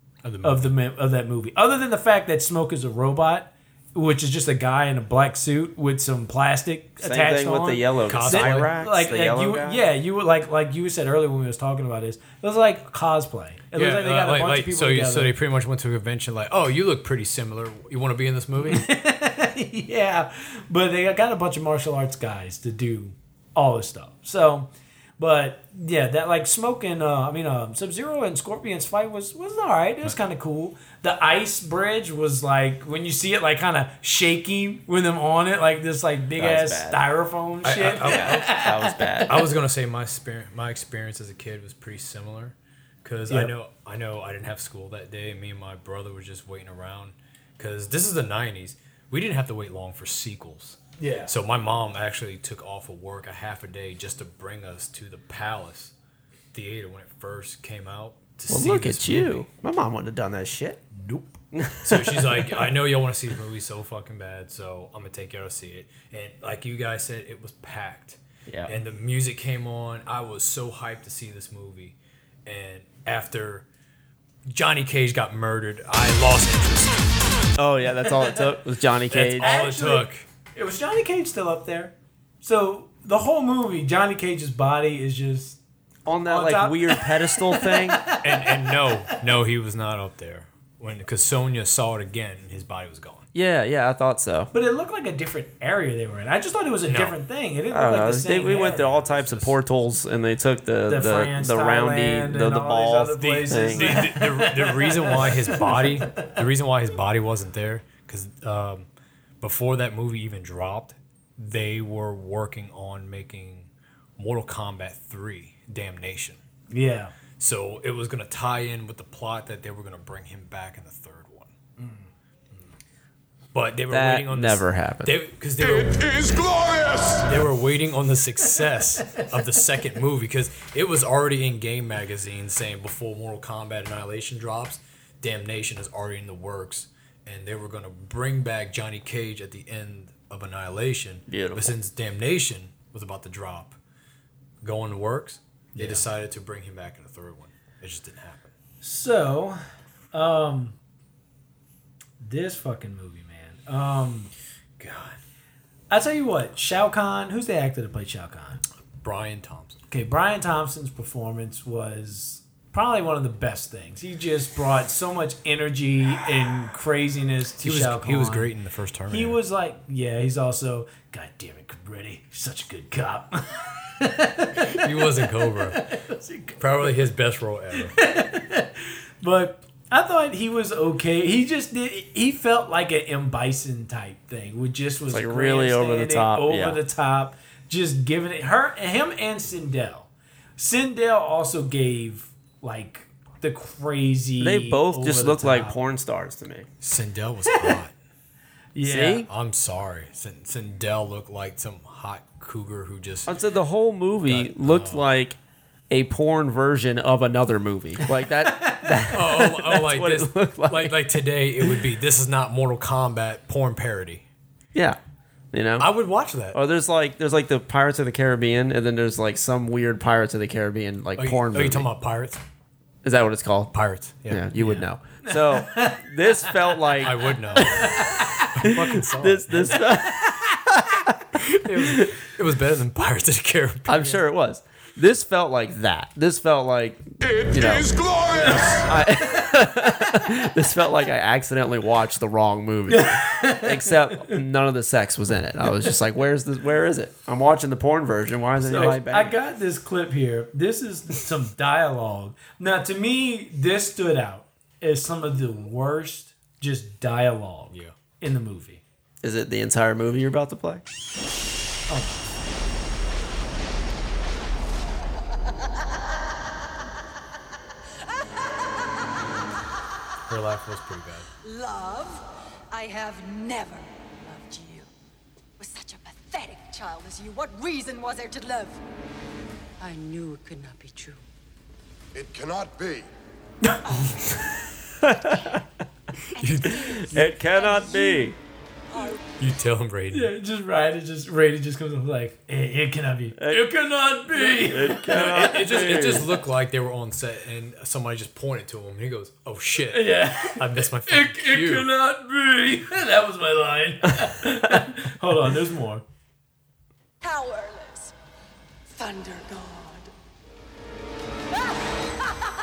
Of the of the mem- of that movie. Other than the fact that Smoke is a robot, which is just a guy in a black suit with some plastic Same attached thing with on. the yellow That- Cyrax, like, the like yellow you, guy. yeah, you were like like you said earlier when we was talking about this. It was like cosplay. It was like they uh, got a like- bunch like, of people so, you, together. so they pretty much went to a convention like, oh, you look pretty similar. You want to be in this movie? yeah, but they got a bunch of martial arts guys to do all this stuff. So, but yeah, that like Smoke and uh, I mean um, Sub Zero and Scorpion's fight was was all right. It was kind of cool. The ice bridge was like when you see it like kind of shaking with them on it, like this like big That ass was bad. styrofoam I- I- shit. I- that was bad. I was gonna say my experience, my experience as a kid was pretty similar, because I Yep. know I know I didn't have school that day. and Me and my brother were just waiting around, because this is the '90s. We didn't have to wait long for sequels. Yeah. So my mom actually took off of work a half a day just to bring us to the Palace Theater when it first came out. To Well, see look this at you. movie. My mom wouldn't have done that shit. Nope. so she's like, I know y'all want to see this movie so fucking bad, so I'm gonna take y'all to see it. And like you guys said, it was packed. Yeah. And the music came on. I was so hyped to see this movie. And after Johnny Cage got murdered, I lost interest. Oh yeah, that's all it took was Johnny That's Cage. all Actually- it took. It was Johnny Cage still up there. So the whole movie, Johnny Cage's body is just on that on like top. weird pedestal thing. And, and no, no, he was not up there. When because Sonya saw it again, and his body was gone. Yeah, yeah, I thought so. But it looked like a different area they were in. I just thought it was a different thing. It didn't I look don't like know. the They, same. we went through area. all types of portals, and they took the the, The France, the Thailand, roundy, the, and the all these ball other thing. places. the, the, the, the reason why his body the reason why his body wasn't there because um, before that movie even dropped they were working on making mortal kombat 3 damnation Yeah. so it was going to tie in with the plot that they were going to bring him back in the third one but they were That waiting on never happened. because they were It is glorious! they were waiting on the success of the second movie because it was already in Game Magazine saying before Mortal Kombat Annihilation drops, Damnation is already in the works, and they were going to bring back Johnny Cage at the end of Annihilation. Beautiful. But since Damnation was about to drop, going to works, they decided to bring him back in the third one. It just didn't happen. So, um, this fucking movie, man. Um, God. I tell you what, Shao Kahn. Who's the actor that played Shao Kahn? Brian Thompson. Okay, Brian Thompson's performance was probably one of the best things. He just brought so much energy and craziness to He was, Shao Kahn. he was great in the first Terminator. He was like, yeah, he's also, God damn it, Cabretti, such a good cop. he was in Cobra. Probably his best role ever. But I thought he was okay. He just did. He felt like an M Bison type thing, which just was Like really over the grandstanding, top, over yeah. the top, just giving it her, him, and Sindel. Sindel also gave like the crazy. They both just over the look like top. porn stars to me. Sindel was hot. Yeah. See? I'm sorry. Sin- Sindel looked like some hot cougar who just. I said the whole movie looked Oh. like a porn version of another movie. Like that. Oh, oh, like what it this. looked like. like. like today, it would be this is not Mortal Kombat porn parody. yeah, you know. I would watch that. or there's like there's like the Pirates of the Caribbean, and then there's like some weird Pirates of the Caribbean like are, you, porn. are movie. you talking about pirates? Is that what it's called? Pirates. Yeah. Yeah, you would know. So this felt like I would know. I fucking saw this. it. This It was better than Pirates of the Caribbean. I'm sure it was. This felt like that. This felt like It is You know. glorious! this felt like I accidentally watched the wrong movie. Except none of the sex was in it. I was just like, "Where's this? Where is it? I'm watching the porn version. Why is it So, like I bad?" got this clip here. This is some dialogue. Now, to me, this stood out as some of the worst just dialogue Yeah. in the movie. Is it the entire movie you're about to play? Her laugh was pretty bad. Love? I have never loved you. Was such a pathetic child as you. What reason was there to love? I knew it could not be true. It cannot be. it cannot be. You tell him, Brady. Yeah, just Ryder just Brady just comes up like it, it cannot be. It cannot be. It, it just it just looked like they were on set and somebody just pointed to him. And he goes, "Oh shit! Yeah. I missed my fucking It, it cue." cannot be. That was my line. Hold on, there's more. Powerless. Thunder God.